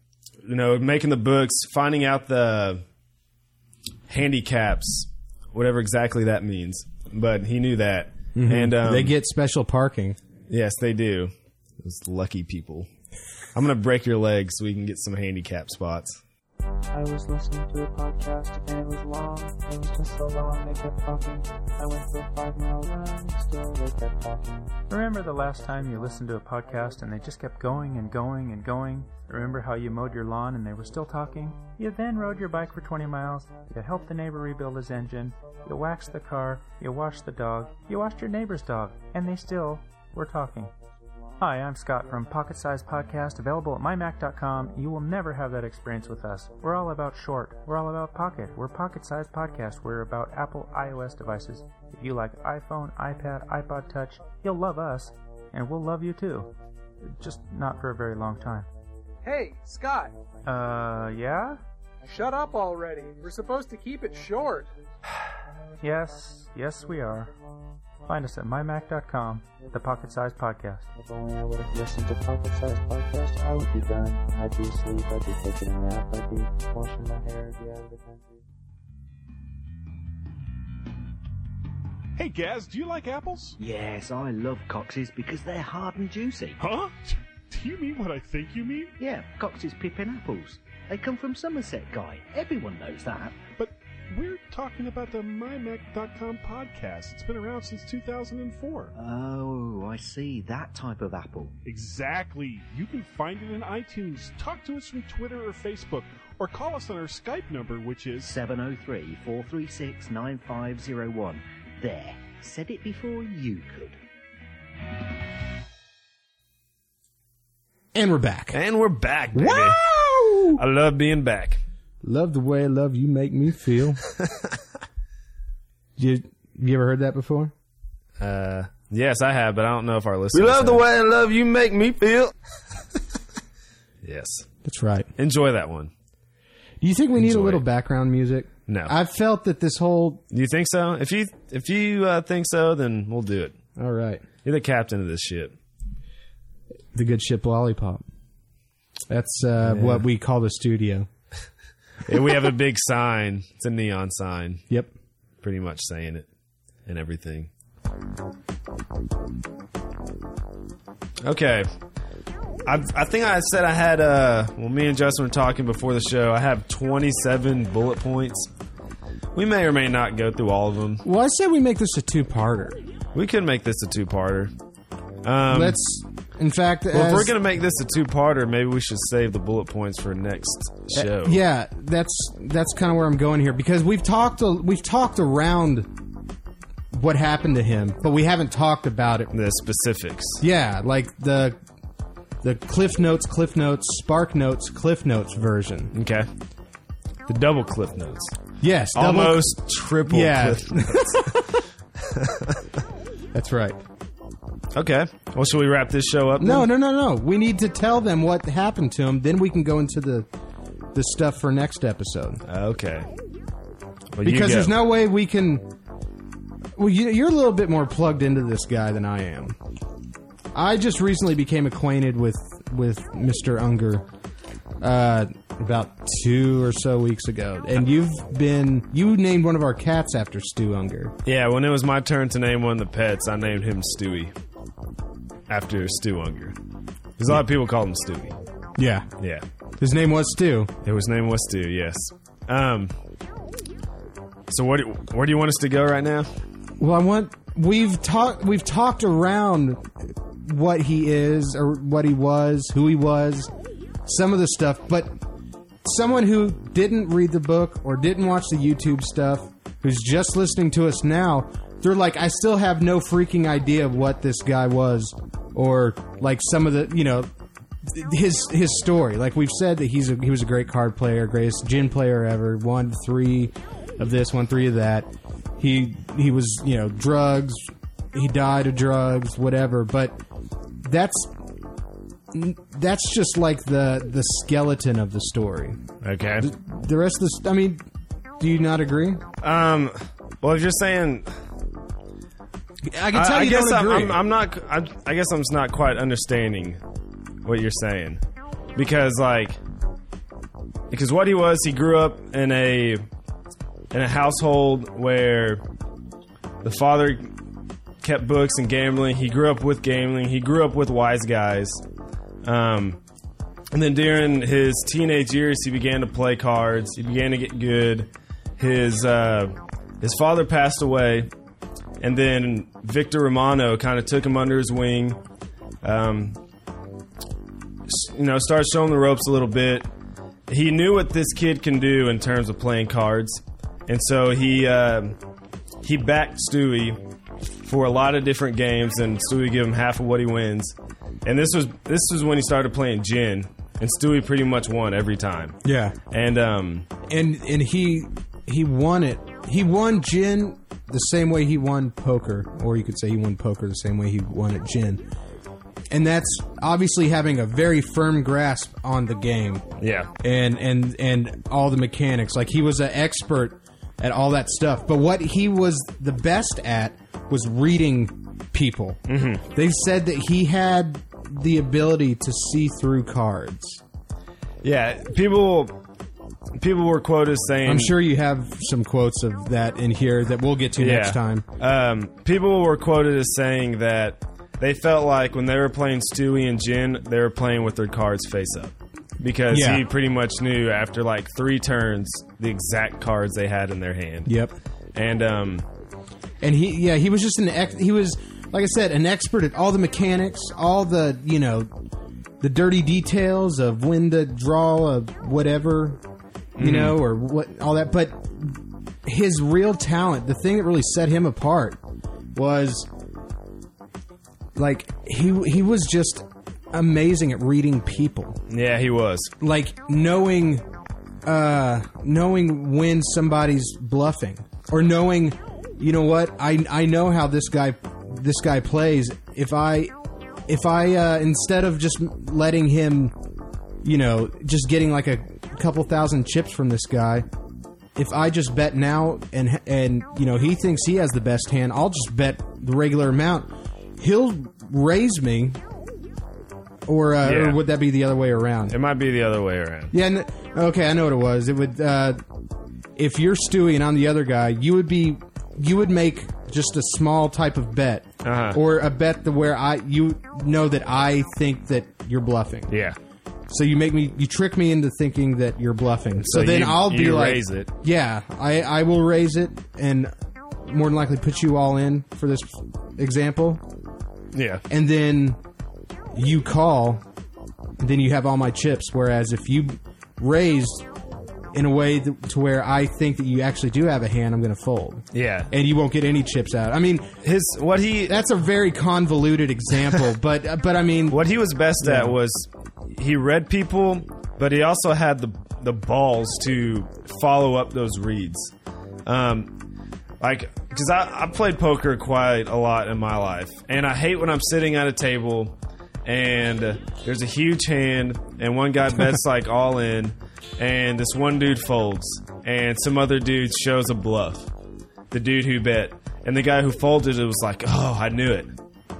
you know, making the books, finding out the handicaps, whatever exactly that means. But he knew that, and um, Mm-hmm. They get special parking. yes, they do. Those lucky people. I'm gonna break your legs so we can get some handicap spots. I was listening to a podcast and it was long. It was just so long they kept talking. I went for a five mile run, still they kept talking. Remember the last time you listened to a podcast and they just kept going and going and going? Remember how you mowed your lawn and they were still talking? You then rode your bike for 20 miles, you helped the neighbor rebuild his engine, you waxed the car, you washed the dog, you washed your neighbor's dog, and they still were talking. Hi, I'm Scott from Pocket Size Podcast, available at mymac.com. You will never have that experience with us. We're all about short. We're all about pocket. We're Pocket Size Podcast. We're about Apple iOS devices. If you like iPhone, iPad, iPod Touch, you'll love us, and we'll love you too. Just not for a very long time. Hey, Scott, Uh, yeah? shut up already. We're supposed to keep it short. Yes, yes, we are. Find us at mymac.com, the Pocket Size Podcast. If only I would have listened to Pocket Size Podcast, I would be done. I'd be asleep, I'd be taking a nap, I'd be washing my hair, I'd be out of the country. Hey, Gaz, do you like apples? Yes, I love Cox's because they're hard and juicy. Huh? Do you mean what I think you mean? Yeah, Cox's pippin apples. They come from Somerset, guy. Everyone knows that. But we're talking about the MyMac.com podcast. It's been around since 2004. Oh, I see. That type of apple. Exactly. You can find it in iTunes. Talk to us from Twitter or Facebook, or call us on our Skype number, which is 703 436 9501. There. Said it before you could. And we're back. And we're back, baby. I love being back. Love the way love you make me feel. you you ever heard that before? Uh, yes, I have, but I don't know if our listeners. We love the way I love you make me feel. yes, That's right. enjoy that one. Do you think we need Enjoy a little it. background music? No. I felt that this whole You think so? If you if you uh, think so, then we'll do it. all right, You're the captain of this ship. the good ship lollipop. That's uh, what we call the studio. And we have a big sign. It's a neon sign, Yep. pretty much saying it and everything. Okay. I, I think I said I had, uh, well, me and Justin were talking before the show. I have 27 bullet points. We may or may not go through all of them. Well, I said we make this a two-parter. We could make this a two parter. Um, Let's. In fact, well, if as- we're going to make this a two parter, maybe we should save the bullet points for next show. yeah, that's that's kind of where I'm going here because we've talked a, we've talked around what happened to him, but we haven't talked about it The specifics. Yeah, like the the Cliff Notes, Cliff Notes, Spark Notes, Cliff Notes version. Okay. The double clip notes. Yes, double- Almost triple Yeah. clip notes. That's right. okay. Well, should we wrap this show up? No, then? no, no, no. We need to tell them what happened to him. Then we can go into the the stuff for next episode Okay. Well, you because go. there's no way we can. Well, you, you're a little bit more plugged into this guy than I am. I just recently became acquainted with with Mr. Unger uh, about two or so weeks ago, and you've been you named one of our cats after Stu Unger. Yeah, when it was my turn to name one of the pets, I named him Stewie. After Stu Unger. Because a lot of people called him Stewie. Yeah, Yeah. his name was Stu. It was named was Stu, yes. Um. So what? do- Where do you want us to go right now? Well, I want we've talked we've talked around what he is or what he was, who he was, some of the stuff, but someone who didn't read the book or didn't watch the YouTube stuff, who's just listening to us now, they're like I still have no freaking idea of what this guy was or like some of the, you know, his his story. Like we've said that he's a, he was a great card player, greatest gin player ever. Won three of this, won three of that. He he was you know drugs. He died of drugs, whatever. But that's that's just like the the skeleton of the story. Okay. The rest of the st- I mean, do you not agree? Um. Well, if you're saying, I can I, tell I you guess don't I'm, agree. I'm, I'm not. I'm, I guess I'm just not quite understanding what you're saying, because like, because what he was, he grew up in a in a household where the father kept books and gambling. He grew up with gambling. He grew up with wise guys. Um, and then during his teenage years, he began to play cards. He began to get good. His uh, his father passed away, and then Victor Romano kind of took him under his wing. Um, s- you know, started showing the ropes a little bit. He knew what this kid can do in terms of playing cards, and so he uh, he backed Stewie for a lot of different games, and Stewie gave him half of what he wins. and this was this was when he started playing Jin, and Stewie pretty much won every time. Yeah, And um, and and he he won it. He won gin the same way he won poker, or you could say he won poker the same way he won at gin. And that's obviously having a very firm grasp on the game yeah, and and and all the mechanics. Like he was an expert at all that stuff. But what he was the best at was reading people. Mm-hmm. They said that he had the ability to see through cards. yeah. People people were quoted saying, I'm sure you have some quotes of that in here that we'll get to yeah. next time. Um, people were quoted as saying that they felt like when they were playing Stewie and Jin, they were playing with their cards face up because Yeah. he pretty much knew after like three turns the exact cards they had in their hand. Yep. And um, And he yeah, he was just an ex- he was like I said, an expert at all the mechanics, all the, you know, the dirty details of when to draw a whatever, you know, or what all that, but his real talent, the thing that really set him apart was like he he was just amazing at reading people. yeah, he was. like knowing uh knowing when somebody's bluffing or knowing you know what i i know how this guy this guy plays if i if i uh instead of just letting him you know just getting like a couple thousand chips from this guy if i just bet now and and you know he thinks he has the best hand i'll just bet the regular amount he'll raise me or, uh, Yeah. or would that be the other way around It might be the other way around. yeah. n- Okay, I know what it was. It would uh, if you're Stewie and I'm the other guy, you would be you would make just a small type of bet Uh-huh. or a bet the where I you know that I think that you're bluffing. Yeah. So you make me you trick me into thinking that you're bluffing. So, So then you- I'll be you like, raise it. yeah, I I will raise it and more than likely put you all in for this example Yeah. and then you call, then you have all my chips. Whereas if you raised in a way th- to where I think that you actually do have a hand, I'm going to fold, Yeah. and you won't get any chips out. I mean, His what he that's a very convoluted example, but but I mean, what he was best at was he read people, but he also had the the balls to follow up those reads. Um, like, because I, I played poker quite a lot in my life, and I hate when I'm sitting at a table and there's a huge hand, and one guy bets like all in, and this one dude folds, and some other dude shows a bluff. The dude who bet, and the guy who folded it was like, "Oh, I knew it."